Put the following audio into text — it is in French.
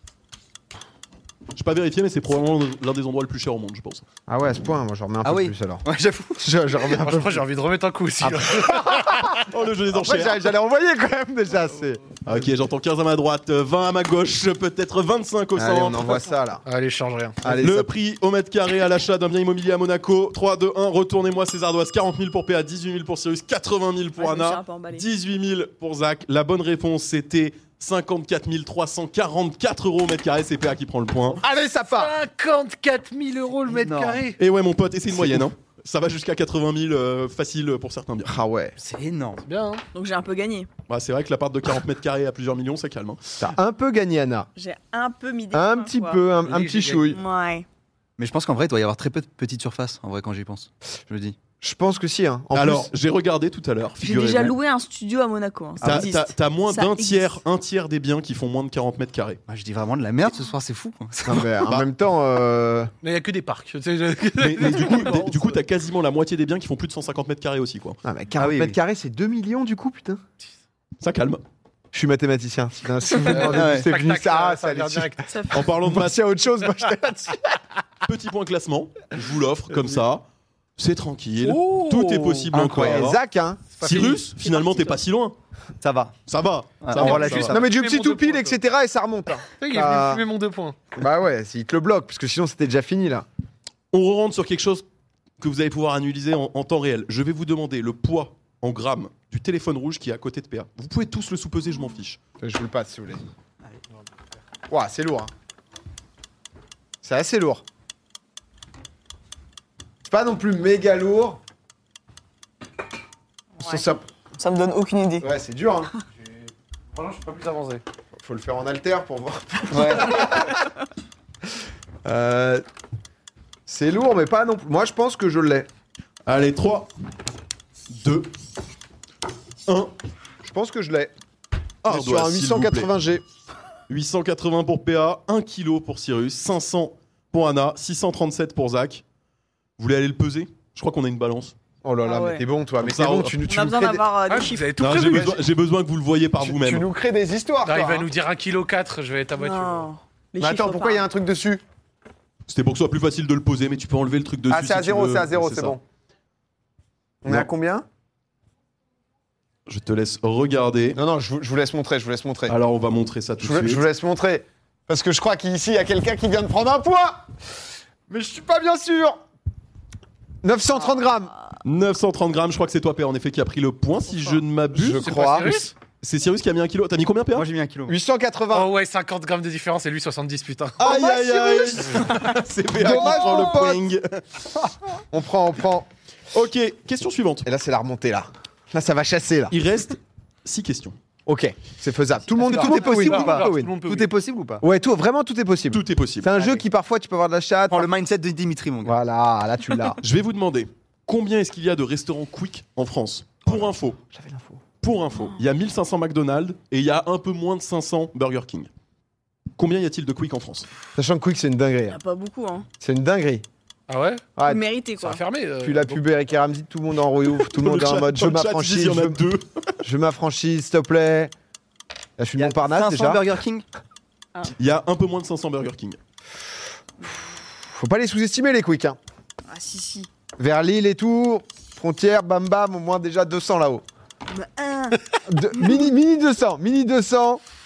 J'ai pas vérifié, mais c'est probablement l'un des endroits le plus cher au monde, je pense. Ah ouais, à ce point, moi je remets un Ah peu oui. plus alors. Ouais, j'avoue. Je, je remets un peu plus. Moi, je Ah, bah, crois que j'ai envie de remettre un coup aussi. hein. Ah, là. Oh, le jeu des Après, enchères j'allais- j'allais envoyer quand même déjà. C'est... Ok, j'entends 15 à ma droite, 20 à ma gauche, peut-être 25 au Allez, centre. on envoie ça là. bah. Allez, change rien. Allez, le ça- prix au mètre carré à l'achat d'un bien immobilier à Monaco. 3, 2, 1, retournez-moi ces ardoises. 40 000 pour PA, 18 000 pour Cyrus, 80 000 pour Ouais, je me suis Anna, un peu emballée. 18 000 pour Zach. La bonne réponse, c'était 54 344 euros au mètre carré. C'est PA qui prend le point. Allez, ça part. 54 000 euros le mètre Non. carré. Et ouais, mon pote, et c'est une C'est moyenne. hein. Ça va jusqu'à 80 000 euh, facile pour certains biens. Ah ouais. C'est énorme. Bien. hein. Donc j'ai un peu gagné. Bah, c'est vrai que l'appart de 40 mètres carrés à plusieurs millions, ça calme. hein. T'as un peu gagné, Anna. J'ai un peu mis des Un points, petit quoi. peu, un, Vous un voulez que petit j'ai chouille. Ouais. Mais je pense qu'en vrai, il doit y avoir très peu de petites surfaces. En vrai, quand j'y pense, je me dis. Je pense que si. Hein. En Alors, plus, j'ai regardé tout à l'heure. J'ai déjà figurez-vous. loué un studio à Monaco. hein, Ça T'as- existe. T'as t'as moins Ça d'un existe. tiers, un tiers des biens qui font moins de 40 mètres carrés. Ah, je dis vraiment de la merde ce soir, c'est fou. quoi. non, mais en même temps, euh, Mais il n'y a que des parcs. Tu sais, je- Mais, mais du coup, Non, t'as- du coup, t'as quasiment la moitié des biens qui font plus de 150 mètres carrés aussi, quoi. ah, mais 40 Ah oui, mètres oui. carrés, c'est 2 millions du coup, putain. Ça calme. Je suis mathématicien. Si vous me demandez Ouais. d'où c'est Tac, venu, tac, ça, ça ça vient allait- direct. Ça fait- En parlant On de maths, pensait à autre chose, moi j'étais là-dessus. petit point classement. Je vous l'offre comme ça. C'est tranquille. Oh. Tout est possible encore. Incroyable. Zach, hein. C'est pas fini. Cyrus, finalement, t'es pas si loin. Ça va. Ça va. Ouais, ça on va, relâche ça va. ça. Non, mais du Mais petit mon deux toupil, points, etc., et ça remonte. hein. Tu sais, Il est Bah. venu fumer mon deux points. bah ouais, s'il te le bloque, parce que sinon c'était déjà fini là. On rentre sur quelque chose que vous allez pouvoir analyser en, en temps réel. Je vais vous demander le poids en grammes du téléphone rouge qui est à côté de PA. Vous pouvez tous le sous-peser, je m'en fiche. Euh, Je vous le passe si vous voulez. Ouah, c'est lourd. hein. C'est assez lourd. C'est pas non plus méga lourd. Ça, Ouais. ça- Ça me donne aucune idée. Ouais, c'est dur, hein. Franchement, je suis pas plus avancé. Faut le faire en alter pour voir. Ouais. Euh, C'est lourd, mais pas non plus. Moi, je pense que je l'ai. Allez, 3, 2, 1. Je pense que je l'ai. Ah, C'est sur un 880G. 880 pour PA, 1 kg pour Cyrus, 500 pour Anna, 637 pour Zach. Vous voulez aller le peser Je crois qu'on a une balance. Oh là là, Ah ouais. mais t'es bon, toi. Mais ça, t'es bon, on- tu, nous- tu On a nous besoin crées des- d'avoir euh, Ah, des chiffres. vous avez tout Non, J'ai prévu. besoin, j'ai besoin que vous le voyez par tu- tu vous-même. nous crées des histoires, Ah, toi, Il va hein. nous dire 1,4 kg, je vais être abattu. Non. Les Mais attends, chiffres pourquoi il y a un truc dessus C'était pour que ce soit plus facile de le poser, mais tu peux enlever le truc dessus. Ah, c'est si à tu zéro, veux. c'est à zéro, c'est ça. bon. On est à Non. combien Je te laisse regarder. Non, non, je vous, je vous laisse montrer, je vous laisse montrer. Alors, on va montrer ça tout je, vous, de je suite. vous laisse montrer. Parce que je crois qu'ici, il y a quelqu'un qui vient de prendre un point Mais je suis pas bien sûr 930 grammes Ah. 930 grammes, je crois que c'est toi, PA, en effet, qui a pris le point, si je ne m'abuse. C'est pas crois. sérieux C'est Cyrus qui a mis un kilo. T'as mis combien, PA Moi, j'ai mis un kilo. 880 Oh ouais, 50 grammes de différence et lui 70, putain. Aïe, bah, aïe, aïe C'est PA qui Dommage, prend mon pote. le point. On prend, on prend. Ok, question suivante. Et là, c'est la remontée, là. Là, ça va chasser, là. Il reste 6 questions. Ok, c'est faisable. Tout le monde, tout le Tout est monde peut win, tout possible ou le monde pas peut Tout le win. monde peut Tout oui. est possible ou pas Ouais, tout, vraiment, tout est possible. Tout est possible. C'est un Allez. jeu qui, parfois, tu peux avoir de la chatte. Prends le mindset de Dimitri, mon gars. Voilà, là, tu l'as. Je vais vous demander combien est-ce qu'il y a de restaurants quick en France Pour info, J'avais l'info. pour info, il y a 1500 McDonald's et il y a un peu moins de 500 Burger King. Combien y a-t-il de quick en France Sachant que Quick, c'est une dinguerie. Il y hein. a pas beaucoup, hein. C'est une dinguerie. Ah ouais Ouais, Mérité, Ça quoi. a fermé. euh, Puis la donc- pub Eric et Ramsey, tout le monde en rouillou, tout le Dans monde est en chat- mode dans je le chat, ils m'affranchis, disent, Il y en a je, deux. je m'affranchis, s'il te plaît. Là, je suis Il y de a Montparnasse 500 déjà. Burger King. Il y a un peu moins de 500 Burger King. Faut pas les sous-estimer, les quicks. hein. Ah si, si. Vers Lille et tout, frontière, bam bam, au moins déjà 200 là-haut. Bah, un. De- mini, mini 200, mini 200.